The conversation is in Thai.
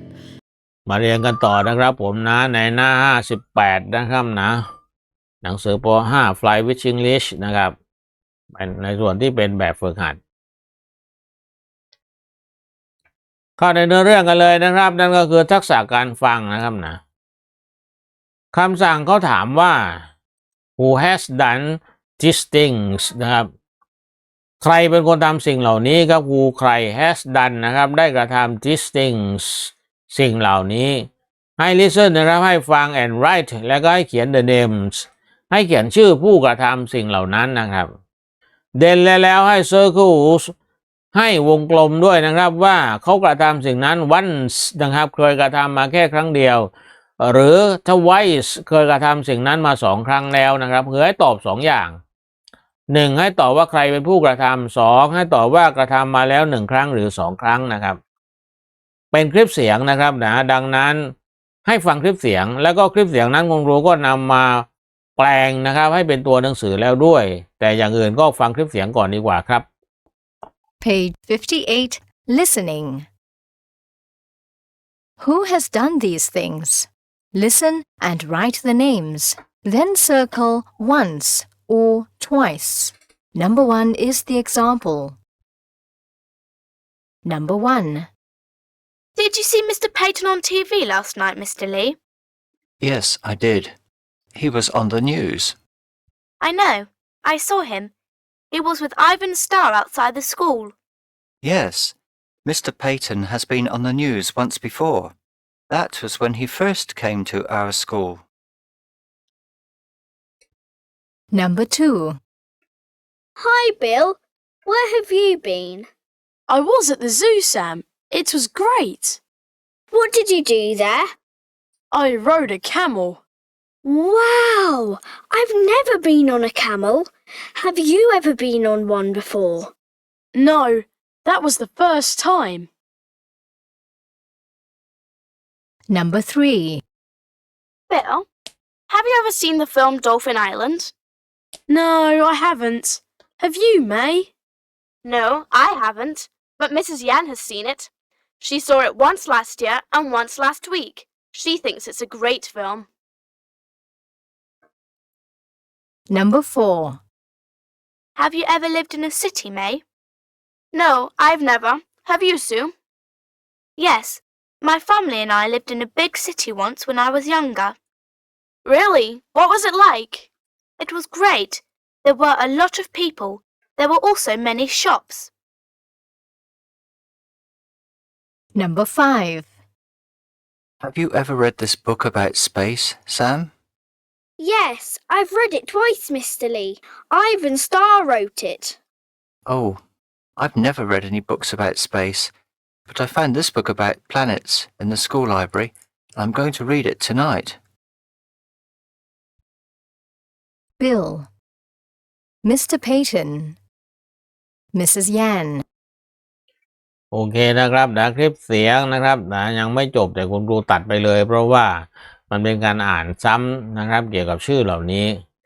มาเรียนกันต่อนะครับผมนะในหน้า 58 นะครับนะ หนังสือป .5 Fly with English นะครับเป็นในส่วนที่เป็นแบบฝึกหัดเข้าในเนื้อเรื่องกันเลยนะครับ นั่นก็คือทักษะการฟังนะครับนะคำสั่งเขาถามว่า who has done these things นะครับ ใครเป็นคนทำสิ่งเหล่านี้ครับ who ใคร has done นะครับ ได้กระทำ these things สิ่งเหล่านี้ ให้ listen นะครับ ให้ฟัง and write แล้วก็ให้เขียน the names ให้เขียนชื่อผู้กระทำสิ่งเหล่านั้นนะครับ เด่นแล้วให้ circles ให้วงกลมด้วยนะครับว่าเขากระทำสิ่งนั้น once นะครับเคยกระทำมาแค่ครั้งเดียว หรือถ้า twice เคยกระทำสิ่งนั้นมาสองครั้งแล้วนะครับคือให้ตอบสองอย่าง หนึ่งให้ตอบว่าใครเป็นผู้กระทำสองให้ตอบว่ากระทำมาแล้วหนึ่งครั้งหรือสองครั้งนะครับ เป็นคลิปเสียงนะครับนะดังนั้นให้ฟังคลิปเสียง แล้วก็คลิปเสียงนั้นคุณครูก็นำมาแปลงนะครับ ให้เป็นตัวหนังสือแล้วด้วย แต่อย่างอื่นก็ฟังคลิปเสียงก่อนดีกว่าครับ Page 58 Listening. Who has done these things? Listen and write the names. Then circle once or twice. Number one is the example. Number one. Did you see Mr. Peyton on TV last night, Mr. Lee? Yes, I did. He was on the news. I know. I saw him. He was with Ivan Starr outside the school. Yes, Mr. Peyton has been on the news once before. That was when he first came to our school. Number two. Hi, Bill. Where have you been? I was at the zoo, Sam. It was great. What did you do there? I rode a camel. Wow! I've never been on a camel. Have you ever been on one before? No, that was the first time. Number three. Bill, have you ever seen the film Dolphin Island? No, I haven't. Have you, May? No, I haven't. But Mrs. Yan has seen it. She saw it once last year and once last week. She thinks it's a great film. Number four. Have you ever lived in a city, May? No, I've never. Have you, Sue? Yes, my family and I lived in a big city once when I was younger. Really? What was it like? It was great. There were a lot of people. There were also many shops. Number five. Have you ever read this book about space, Sam? Yes, I've read it twice, Mr. Lee. Ivan Starr wrote it. Oh, I've never read any books about space, but I found this book about planets in the school library, I'm going to read it tonight. Bill. Mr. Peyton. Mrs. Yan. โอเคนะครับนะคลิปเสียงนะครับนะยังไม่จบแต่คุณครูตัดไปเลย เพราะว่ามันเป็นการอ่านซ้ำนะครับ เกี่ยวกับชื่อเหล่านี้